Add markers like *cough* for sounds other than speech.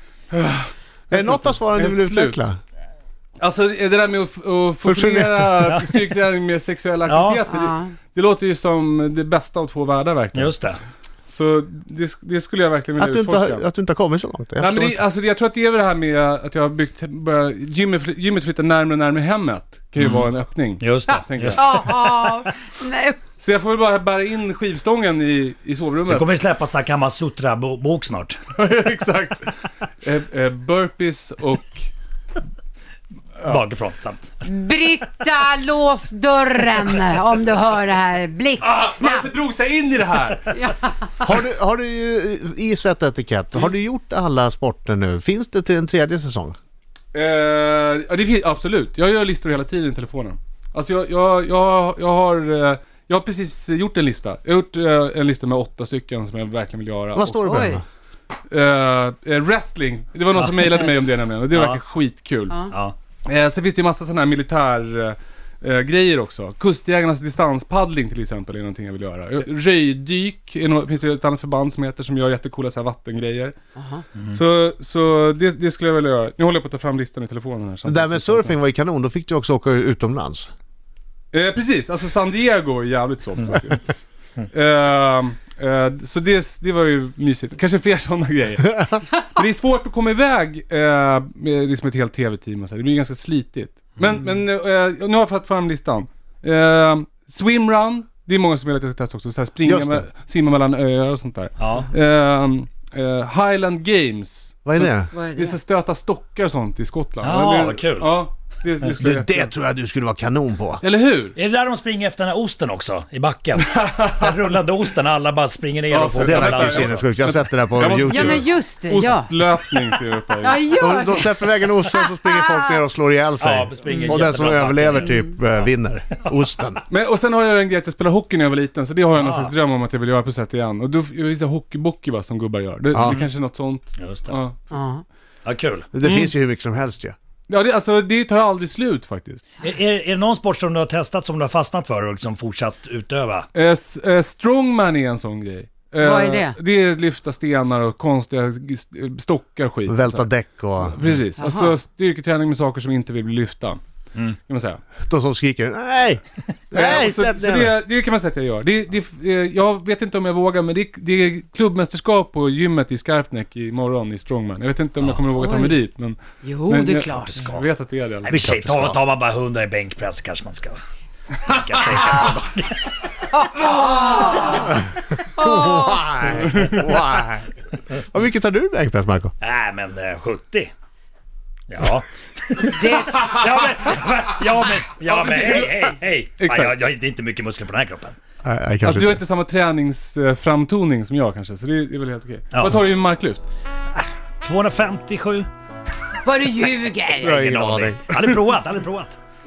Är det något av svaren du vill Helt slut. utveckla? Alltså det där med att, att *laughs* fusionera styrketräning med sexuella Ja. aktiviteter, Ja. det, det låter ju som det bästa av två världar verkligen. Just det. Så det, det skulle jag verkligen vilja Att du, inte har, utforska. att du inte har kommit så långt? Nej, Jag men förstår det, inte. alltså, det- jag tror att det är väl det här med att jag har byggt, börjat, gymmet, fly- gymmet flyttar närmare och närmare hemmet. Kan ju vara en öppning. Just det. tänker Just det. jag. Ja. Nej. Så jag får väl bara bära in skivstången i, i Det sovrummet. kommer ju släppas Sakama Sutra-bok snart. *laughs* Exakt. eh, eh, burpees och... Bakifrån. Så. Britta, lås dörren om du hör det här. Blixtsnabbt. Ah, varför drog sig in i det här? Har du, har du ju- i Svett och Etikett, Mm. har du gjort alla sporter nu? Finns det till en tredje säsong? eh, ja, det finns, absolut. Jag gör listor hela tiden i telefonen. Alltså jag, jag, jag, jag har... Eh, jag har precis gjort en lista. Jag har gjort eh, en lista med åtta stycken som jag verkligen vill göra. Vad står det på den Oj. då? Eh, eh, wrestling. Det var någon som mejlade mig om det nämligen och det verkar skitkul. Ja. Eh, sen finns det ju massa sådana här militär... Eh, grejer också. Kustjägarnas distanspaddling till exempel är någonting jag vill göra. Eh, Röjdyk, är no- finns det ett annat förband som heter som gör jättecoola så här vattengrejer. Så, så det, det skulle jag vilja göra. Nu håller jag på att ta fram listan i telefonen här. Det där med surfing var ju kanon, då fick du också åka utomlands. Eh, precis, alltså San Diego är jävligt Mm. soft *laughs* faktiskt. Ehm, eh, så det, det var ju mysigt. Kanske fler *laughs* sådana grejer. Men det är svårt att komma iväg eh, med liksom ett helt tv-team och så här. Det blir ganska slitigt. Men, Mm. men eh, nu har jag fått fram listan. Eh, swimrun, det är många som vill att jag ska testa också. Så här springa Just det. med, simma mellan öar och sånt där. Ja. Ehm, eh, Highland Games. Vad är Så- det? Vad är Det är så här stöta stockar och sånt i Skottland. Ja, Men det, vad kul. Ja, det, det, skulle Det, jag det jättegärna- tror jag du skulle vara kanon på. Eller hur? Är det där de springer efter den här osten också? I backen? Den rullande osten, alla bara springer ner Ja, och så får Det Ja, verkar men- ju sinnessjukt. Jag har sett det där på Jag måste- YouTube. Ja men just det, Eh, ja. Ostlöpning ser du på. *laughs* Ja, gör De, det. de släpper iväg en ost och så springer folk ner och slår ihjäl sig. Ja, springer och den som jättebra överlever typ eh, Mm. vinner. Osten. Men, och sen har jag en grej att jag spelade hockey när jag var liten, så det har jag någon slags dröm om att jag vill göra på sätt igen. Och då, jag vill säga hockeybockey va, som gubbar gör. Det, Ja. det kanske är något sånt. Just det. Ja, Ja. Ja, kul. Det Mm. finns ju hur mycket som helst ju. ja det, alltså det tar aldrig slut faktiskt. Är, är, är det någon sport som du har testat som du har fastnat för och liksom fortsatt utöva? Eh, s- eh, strongman är en sån grej. Eh, Vad är det? Det är lyfta stenar och konstiga g- st- eh, stockar och skit. Så Välta här. däck och Precis, Jaha. alltså styrketräning med saker som inte vill bli lyfta. Kan man säga. de som skriker nej, nej Eh, så, släpp så ner mig. det, det kan man säga att jag gör. Det, det, eh, jag vet inte om jag vågar, men det, det är klubbmästerskap på gymmet i Skarpnäck imorgon i strongman. Jag vet inte om jag kommer att våga ta mig Oj. dit, men... Jo, men det är jag- klart. Jag vet att det är det. i alla Nej, fall. men klart tjej, du ska. tar, tar man bara 100 i bänkpress kanske man *laughs* ska... Tänka, Why? Why? Hur mycket tar du i bänkpress Marco? Nej men eh, 70. Ja. Det, Ja men, *laughs* ja men, ja men hej, hej, hej. Exakt. Fan, jag, jag, det är inte mycket muskler på den här kroppen. Nej, nej, kanske Alltså du har inte. inte samma träningsframtoning som jag kanske, så det är, det är väl helt okej. Ja. Vad tar du i marklyft? 257. vad du ljuger! Jag har ingen Ingen aning. aning. Aldrig provat, aldrig provat.